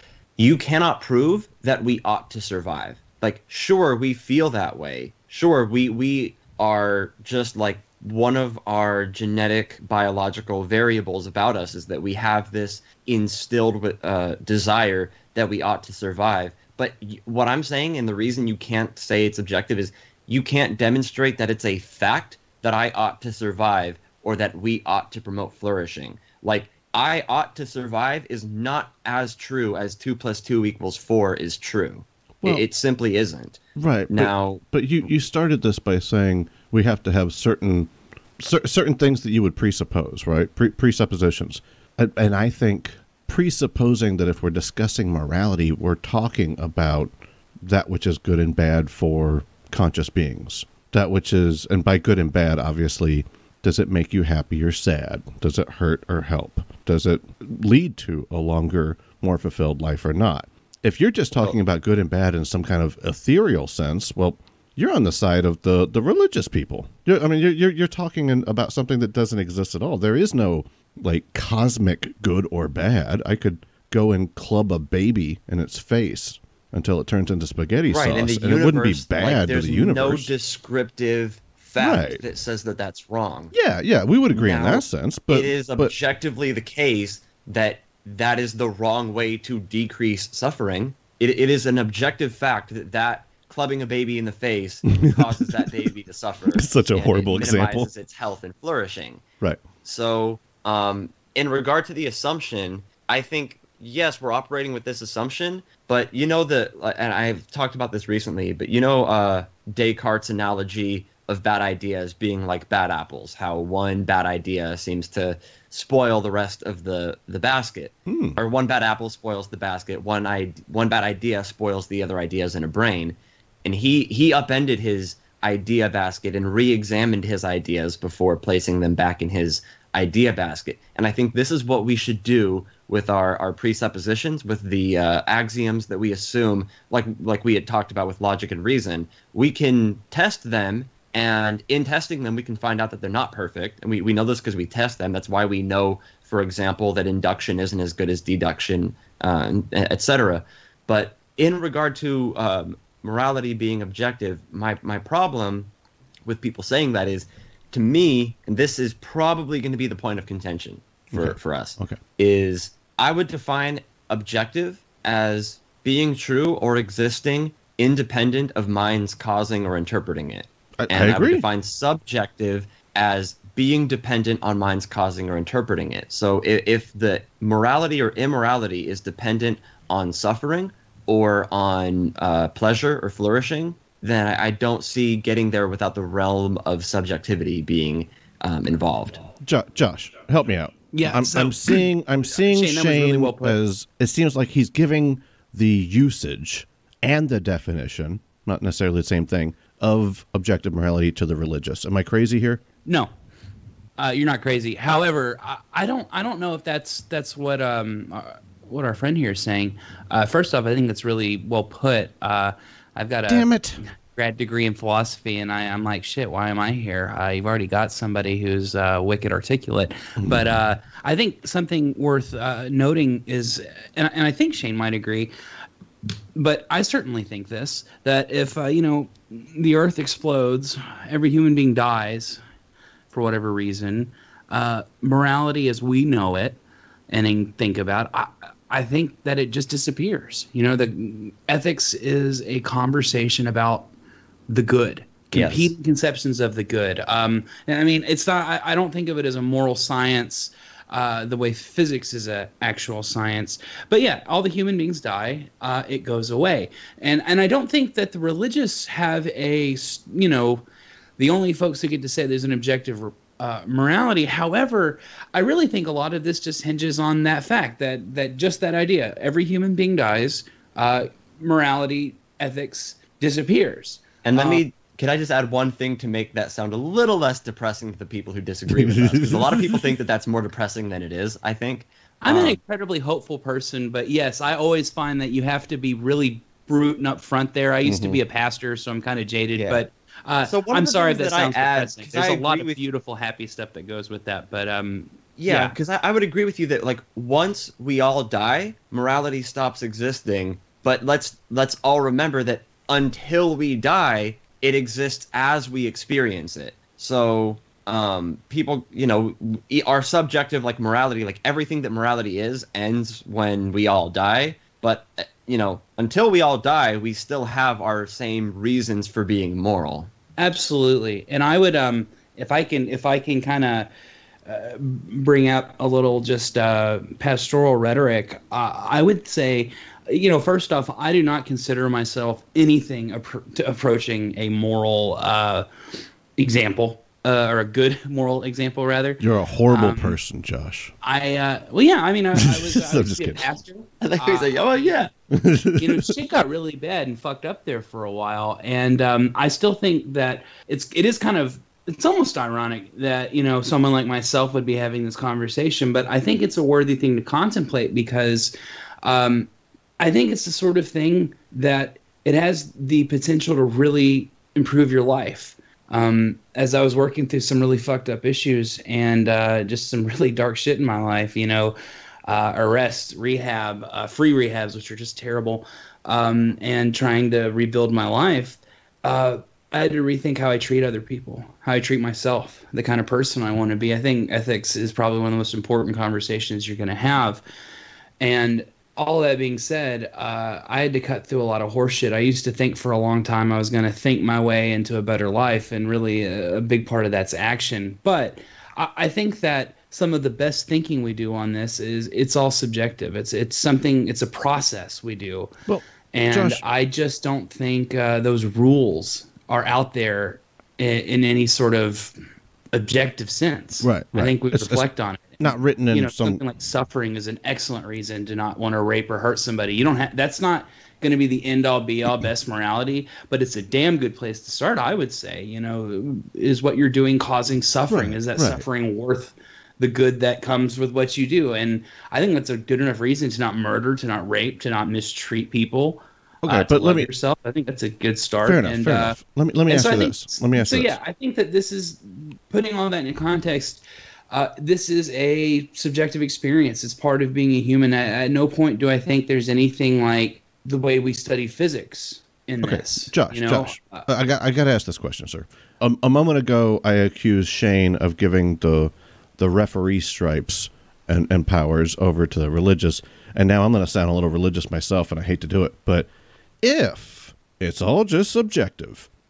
You cannot prove that we ought to survive. Like, sure, we feel that way. Sure, we we are just like one of our genetic biological variables about us is that we have this instilled uh, desire that we ought to survive. But what I'm saying, and the reason you can't say it's objective, is you can't demonstrate that it's a fact that I ought to survive or that we ought to promote flourishing. Like, I ought to survive is not as true as 2 plus 2 equals 4 is true. Well- it, it simply isn't. Right. but- Now, But you, you started this by saying we have to have certain cer- certain things that you would presuppose, right? Pre- presuppositions, and, and I think presupposing that if we're discussing morality, we're talking about that which is good and bad for conscious beings. That which is, and by good and bad, obviously, does it make you happy or sad? Does it hurt or help? Does it lead to a longer, more fulfilled life or not? If you're just oh. talking about good and bad in some kind of ethereal sense, well, you're on the side of the the religious people. You're, I mean, you're, you're you're talking in, about something that doesn't exist at all. There is no like cosmic good or bad. I could go and club a baby in its face until it turns into spaghetti right, sauce, and universe, it wouldn't be like, bad to there's the universe. no descriptive fact Right. that says that that's wrong. yeah, yeah, we would agree in that sense. But it is but objectively the case that that is the wrong way to decrease suffering. It, it is an objective fact that that clubbing a baby in the face causes that baby to suffer. It's Such a and it horrible example. its health and flourishing. right, So, um, in regard to the assumption, I think yes, we're operating with this assumption, but you know the and I've talked about this recently, but you know uh, Descartes' analogy of bad ideas being like bad apples, how one bad idea seems to spoil the rest of the the basket, Hmm. or one bad apple spoils the basket, one I one bad idea spoils the other ideas in a brain, and he he upended his idea basket and re-examined his ideas before placing them back in his idea basket. And I think this is what we should do with our, our presuppositions, with the uh, axioms that we assume, like like we had talked about with logic and reason. We can test them, and in testing them, we can find out that they're not perfect. And we, we know this because we test them. That's why we know, for example, that induction isn't as good as deduction, uh, etc. But in regard to um, morality being objective, my, my problem with people saying that is, to me, and this is probably going to be the point of contention for, Okay. for us, Okay. is I would define objective as being true or existing independent of minds causing or interpreting it. I, And I I, would agree. define subjective as being dependent on minds causing or interpreting it. So if, if the morality or immorality is dependent on suffering or on uh, pleasure or flourishing, then I, I don't see getting there without the realm of subjectivity being um, involved. Jo- Josh, help me out. Yeah, I'm, so- I'm seeing I'm seeing Shane, Shane, really well as it seems like he's giving the usage and the definition, not necessarily the same thing, of objective morality to the religious. Am I crazy here? No, uh, you're not crazy. However, I, I don't I don't know if that's that's what um uh, what our friend here is saying. Uh, first off, I think that's really well put. Uh, I've got a Damn it! grad degree in philosophy, and I, I'm like, shit, why am I here? Uh, you've already got somebody who's uh, wicked articulate. But uh, I think something worth uh, noting is, and, and I think Shane might agree, but I certainly think this that if uh, you know the Earth explodes, every human being dies for whatever reason, uh, morality as we know it and think about, I, I think that it just disappears. You know, the ethics is a conversation about the good. Yes. Competing conceptions of the good. Um, and I mean, it's not. I, I don't think of it as a moral science, uh, the way physics is a actual science. But yeah, all the human beings die. Uh, it goes away, and and I don't think that the religious have a you know, the only folks who get to say there's an objective uh, morality. However, I really think a lot of this just hinges on that fact that that just that idea: every human being dies. Uh, morality, ethics disappears. And let Uh, me, can I just add one thing to make that sound a little less depressing to the people who disagree with us? Because a lot of people think that that's more depressing than it is, I think. I'm an Um, incredibly hopeful person, but yes, I always find that you have to be really brute and upfront there. I used to be a pastor, so I'm kind of jaded, Mm-hmm. Yeah. but uh, So I'm sorry that that I sounds add, depressing. There's I a lot of beautiful, happy stuff that goes with that, but um, Yeah, Yeah. because I, I would agree with you that like once we all die, morality stops existing. But let's let's all remember that until we die, it exists as we experience it. So um, people, you know, our subjective like morality, like everything that morality is, ends when we all die. But uh, you know, until we all die, we still have our same reasons for being moral. Absolutely, and I would, um, if I can, if I can kind of uh, bring up a little just uh, pastoral rhetoric, uh, I would say, you know, first off, I do not consider myself anything appro- to approaching a moral uh, example uh, or a good moral example, rather. You're a horrible Um, person, Josh. I, uh, well, yeah, I mean, I, I was, I was just a kidding. pastor. I think we say, oh yeah, you know, shit got really bad and fucked up there for a while. And um, I still think that it's it is kind of it's almost ironic that you know someone like myself would be having this conversation, but I think it's a worthy thing to contemplate because um, I think it's the sort of thing that it has the potential to really improve your life. Um, as I was working through some really fucked up issues and uh, just some really dark shit in my life, you know, uh, arrest, rehab, uh, free rehabs, which are just terrible, um, and trying to rebuild my life, uh, I had to rethink how I treat other people, how I treat myself, the kind of person I want to be. I think ethics is probably one of the most important conversations you're going to have. And all that being said, uh, I had to cut through a lot of horseshit. I used to think for a long time I was going to think my way into a better life, and really a, a big part of that's action. But I, I think that some of the best thinking we do on this is it's all subjective. It's it's something. It's a process we do, Well, and Josh- I just don't think uh, those rules are out there in, in any sort of objective sense. Right, I think we reflect on it not written in you know some. something like suffering is an excellent reason to not want to rape or hurt somebody you don't have that's not going to be the end all be all best morality but it's a damn good place to start i would say you know is what you're doing causing suffering Right, is that right. suffering worth the good that comes with what you do. And I think that's a good enough reason to not murder, to not rape, to not mistreat people. Okay, uh, but let me- yourself. I think that's a good start. Fair enough. And, fair uh, enough. Let me let me ask so you think- this. Let me ask so you this. So yeah, I think that this is putting all that in context. Uh, this is a subjective experience. It's part of being a human. At, at no point do I think there's anything like the way we study physics in Okay, this. Josh, you know? Josh, Uh, I got I got to ask this question, sir. Um, a moment ago, I accused Shane of giving the the referee stripes and, and powers over to the religious, and now I'm going to sound a little religious myself, and I hate to do it, but if it's all just subjective,